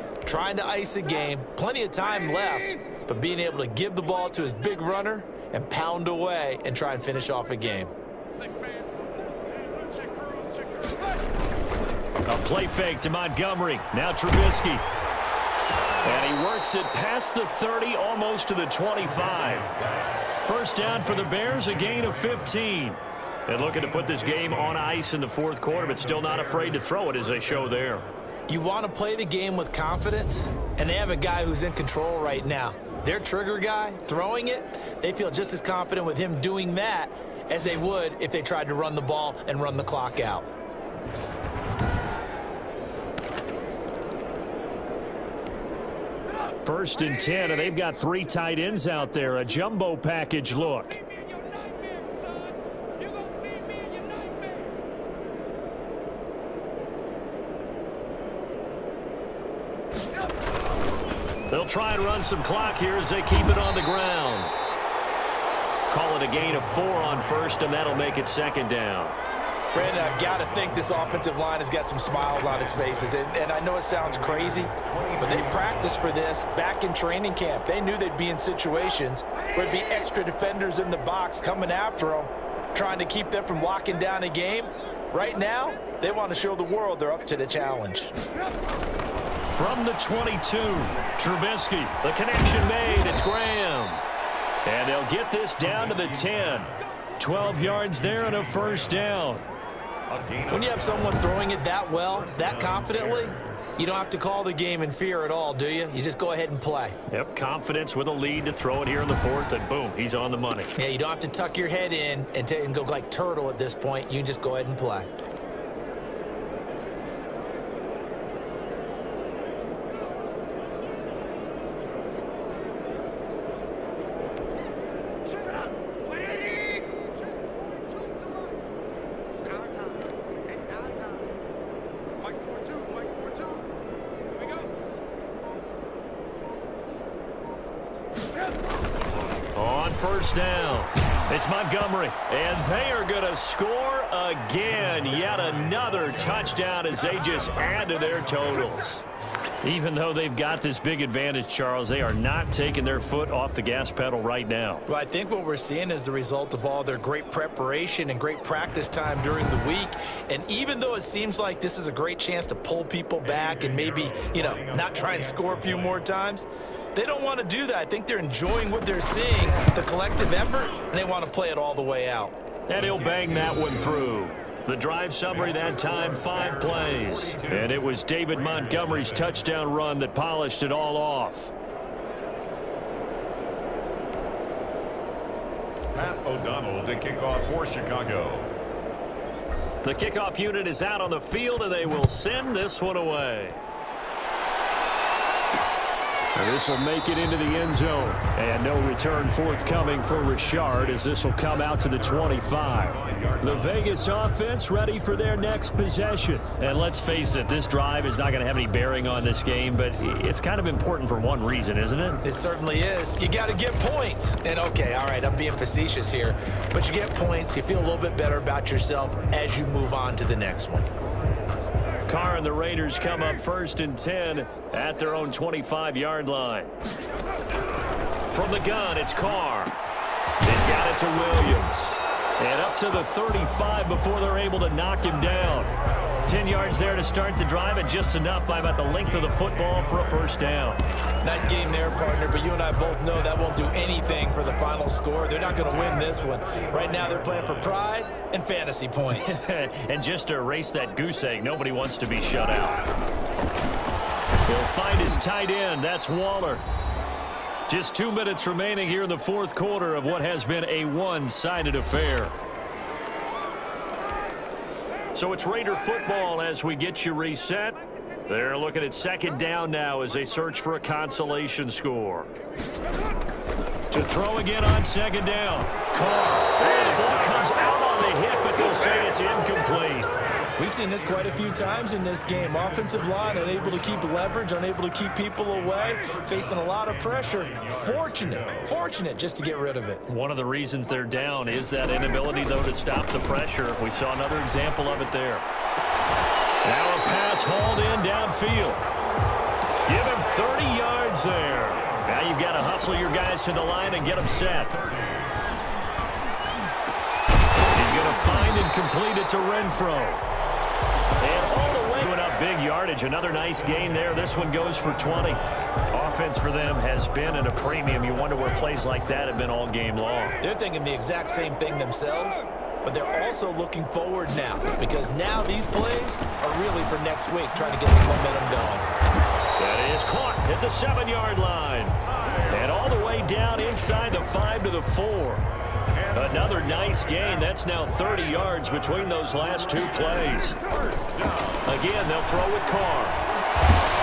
Trying to ice a game, plenty of time left, but being able to give the ball to his big runner and pound away and try and finish off a game. A play fake to Montgomery. Now Trubisky. And he works it past the 30, almost to the 25. First down for the Bears, a gain of 15. And looking to put this game on ice in the fourth quarter, but still not afraid to throw it as they show there. You want to play the game with confidence, and they have a guy who's in control right now. Their trigger guy, throwing it, they feel just as confident with him doing that as they would if they tried to run the ball and run the clock out. First and 10, and they've got three tight ends out there. A jumbo package look. They'll try and run some clock here as they keep it on the ground. Call it a gain of four on first, and that'll make it second down. Brandon, I've got to think this offensive line has got some smiles on its faces. And, and I know it sounds crazy, but they practiced for this back in training camp. They knew they'd be in situations where there'd be extra defenders in the box coming after them, trying to keep them from locking down a game. Right now, they want to show the world they're up to the challenge. From the 22, Trubisky, the connection made. It's Graham. And they'll get this down to the 10. 12 yards there and a first down. When you have someone throwing it that well, that confidently, you don't have to call the game in fear at all, do you? You just go ahead and play. Yep, confidence with a lead to throw it here in the fourth, and boom, he's on the money. Yeah, you don't have to tuck your head in and, and go like turtle at this point. You can just go ahead and play. It's Montgomery, and they are going to score again. Yet another touchdown as they just add to their totals. Even though they've got this big advantage, Charles, they are not taking their foot off the gas pedal right now. Well, I think what we're seeing is the result of all their great preparation and great practice time during the week. And even though it seems like this is a great chance to pull people back and maybe, you know, not try and score a few more times, they don't want to do that. I think they're enjoying what they're seeing, the collective effort, and they want to play it all the way out. And he'll bang that one through. The drive summary that time, five plays. And it was David Montgomery's touchdown run that polished it all off. Pat O'Donnell to kick off for Chicago. The kickoff unit is out on the field, and they will send this one away. This will make it into the end zone. And no return forthcoming for Richard as this will come out to the 25. The Vegas offense ready for their next possession. And let's face it, this drive is not going to have any bearing on this game, but it's kind of important for one reason, isn't it? It certainly is. You got to get points. And okay, all right, I'm being facetious here, but you get points. You feel a little bit better about yourself as you move on to the next one. Carr and the Raiders come up first and 10 at their own 25-yard line. From the gun, it's Carr. He's got it to Williams. And up to the 35 before they're able to knock him down. 10 yards there to start the drive and just enough by about the length of the football for a first down. Nice game there, partner, but you and I both know that won't do anything for the final score. They're not going to win this one. Right now they're playing for pride and fantasy points. and just to erase that goose egg, nobody wants to be shut out. He'll find his tight end. That's Waller. Just two minutes remaining here in the fourth quarter of what has been a one-sided affair. So it's Raider football as we get you reset. They're looking at second down now as they search for a consolation score. To throw again on second down. Carr. And the ball comes out on the hit, but they'll say it's incomplete. We've seen this quite a few times in this game. Offensive line unable to keep leverage, unable to keep people away, facing a lot of pressure. Fortunate, fortunate just to get rid of it. One of the reasons they're down is that inability, though, to stop the pressure. We saw another example of it there. Now a pass hauled in downfield. Give him 30 yards there. Now you've got to hustle your guys to the line and get them set. He's going to find and complete it to Renfrow. And all the way going up big yardage. Another nice gain there. This one goes for 20. Offense for them has been at a premium. You wonder where plays like that have been all game long. They're thinking the exact same thing themselves but they're also looking forward now because now these plays are really for next week, trying to get some momentum going. That is caught at the seven-yard line. And all the way down inside the five to the four. Another nice gain. That's now 30 yards between those last two plays. Again, they'll throw with Carr.